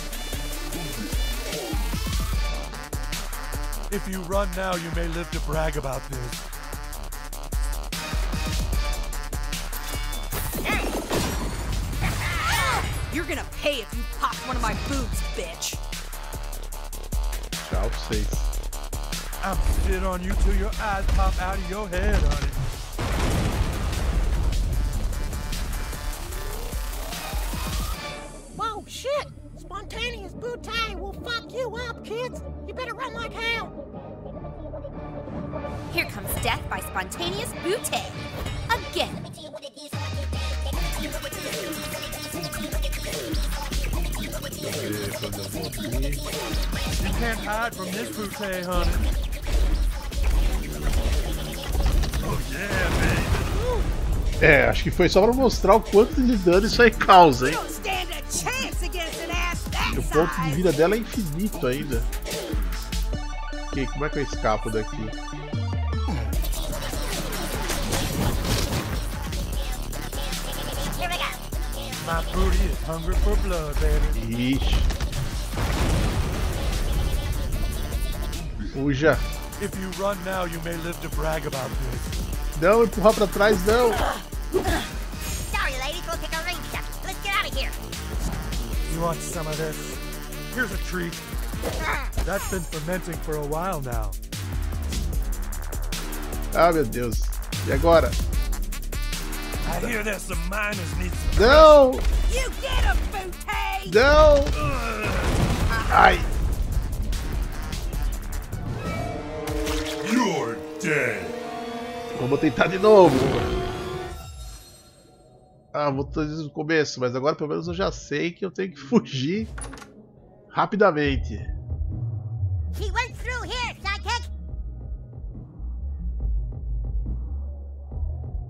If you run now, you may live to brag about this. You're gonna pay if you pop one of my boobs, bitch. Tchau pra vocês. I'm gonna on you till your eyes pop out of your head, honey. Kids. You better run like hell. Here comes death by spontaneous butte. Again. You can't hide from this bouquet, honey. Oh yeah, baby. É, acho que foi só pra mostrar o quanto de dano isso aí causa, hein? Ponto de vida dela é infinito ainda. Ok, como é que eu escapo daqui? My booty is hungry for blood, baby. Ixi. Fuja. If you run now, you may live to brag about this. Não, empurrar pra trás, não. Sorry, ladies. We'll take our range stuff. Let's get out of here. You want some of this? Here's a treat. That's been fermenting for a while now. Ah, meu Deus. E agora? I hear that some miners need some. Não! You get him, Butte! Não! Ai! You're dead. Vamos tentar de novo. Ah, vou desde o começo, mas agora pelo menos eu já sei que eu tenho que fugir rapidamente. She went through here, sidekick.